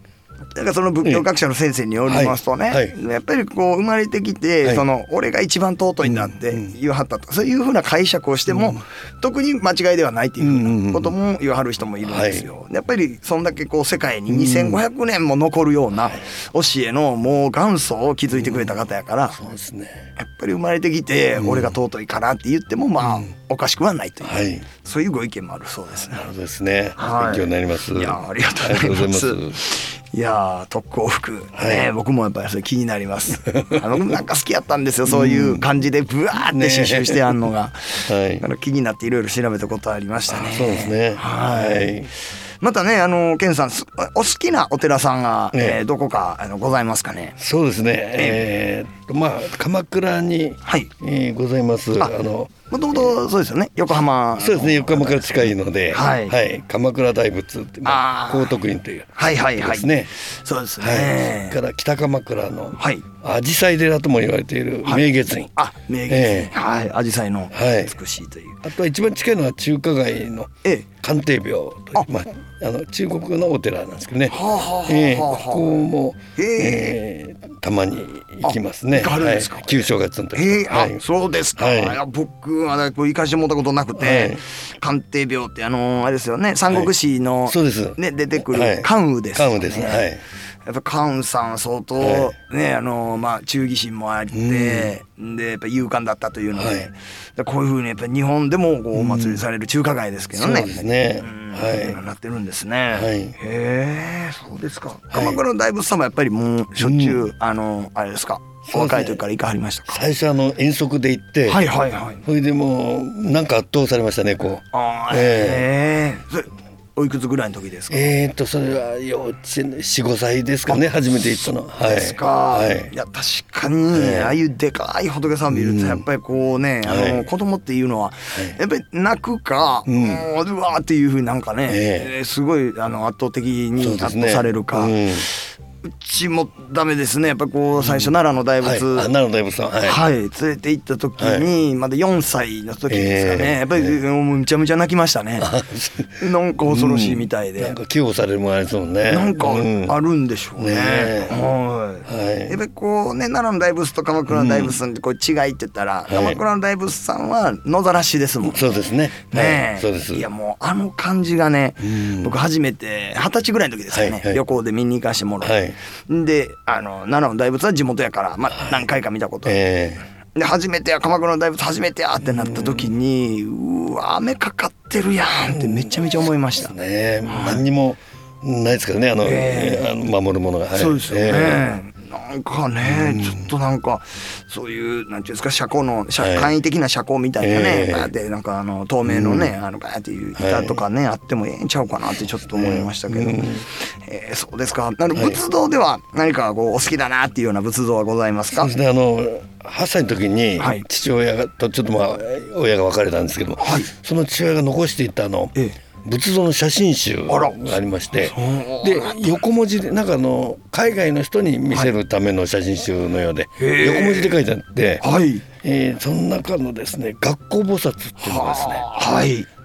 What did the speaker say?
なんかその仏教学者の先生によりますとね、はいやっぱりこう生まれてきて、はいその俺が一番尊いんだって言わはったと、そういうふうな解釈をしても、特に間違いではないっていうふうなことも言わはる人もいるんですよ。やっぱりそんだけこう世界に2500年も残るような教えのもう元祖を築いてくれた方やから、そうですねやっぱり生まれてきて俺が尊いかなって言ってもまあおかしくはないという、はいそういうご意見もあるそうですねな。るほどですね、はい勉強になりますいやーありがとうございますありがとうございますいやー特攻服、ねはい僕もやっぱりそれ気になりますあのなんか好きやったんですよそういう感じでブワーって刺繍してあんのが、はいだから気になっていろいろ調べたことありましたねそうですねはい、はいまたねあのケンさんすお好きなお寺さんが、ねえーどこかあのございますかねそうですねえーっとまあ鎌倉に、はいえーございますあのもともとそうですよね横浜そうですね横浜から近いので、はい鎌倉大仏って、まああ、ー高徳院というはいはいはいですね。そうですはい、ねから北鎌倉のはい紫陽花寺とも言われているはい明月院、あ名月、えはい紫陽花のはい美しいという、あとは一番近いのは中華街のええ鑑定廟というあまあ、あの中国のお寺なんですけどね、はあはあはあはあええここも、へええたまに行きますねあ行かれるんですかはい、旧正月の時えーあはい、そうですか、はいいや僕はだこれ行かしてもらったことなくて、はい鑑定病ってあのーあれですよね三国志の、そうですね、出てくるはい関羽ですよ関羽ですねはいやっぱ関羽さんは相当、はねあのーまあ忠義心もあって、でやっぱ勇敢だったというので,、はいでこういうふうにやっぱ日本でもこうお祭りされる中華街ですけどね、そうですねうんはいそういうのになってるんですね、いへえそうですか、鎌倉の大仏様やっぱりもうしょっちゅう、あのあれですかお若い時から行かはりましたか最初あの遠足で行って、はいはいはいそれでもうなんか圧倒されましたねこうああ、えええそれおいくつぐらいの時ですか。えー、とそれは幼稚園で45歳ですかね初めて行ったのはいですか、、はいい、や確かに、ええああいうでかい仏さん見るとやっぱりこうね、あの、はい子供っていうのはやっぱり泣くか、うんもううわーっていうふうになんかね、ええーすごいあの圧倒的にそう圧ですね倒されるかう,、うんちもダメですねやっぱりこう最初奈良の大はい、仏、あなるほど大仏さんはい、 はい、連れて行った時に、まだ4歳の時ですかね、ええやっぱり、もうむちゃむちゃ泣きましたねなんか恐ろしいみたいで、なんか寄付されるもんありそうねなんかうんあるんでしょうね。ねえはい。はいやっぱりこうね奈良の大仏と鎌倉の大仏さんってこう違いって言ったら、い鎌倉の大仏さんは野ざらしですもんねそうですね。ねはえい、そうです。いやもうあの感じがね、うん僕初めて二十歳ぐらいの時ですかね、はいはい旅行で見に行かしてもらって、はいであの奈良の大仏は地元やから、まあ、何回か見たことあるえで初めてや鎌倉の大仏初めてやってなった時に、うわ雨かかってるやんってめちゃめちゃ思いましたえ。ねえ、何にもないですからね、あの、えええあの守るものが。はいそうですよね。えなんかね、ちょっとなんかそういうなんていうんですか車庫の車、はい簡易的な車庫みたいなね、ええバーってなんかあの透明のね、あのバーっていう板とかね、あってもええんちゃうかなってちょっと思いましたけど、えーそうですかあの仏像では何かこうお好きだなっていうような仏像はございますえそか、してあの8歳の時にはい父親がとちょっとまあ親が別れたんですけども、はいその父親が残していたあの、ええ仏像の写真集あらがありましてそうで横文字でなんかあの海外の人に見せるための写真集のようで、へえ横文字で書いてあって、はいえーその中のですね学校菩薩っていうのがですねはい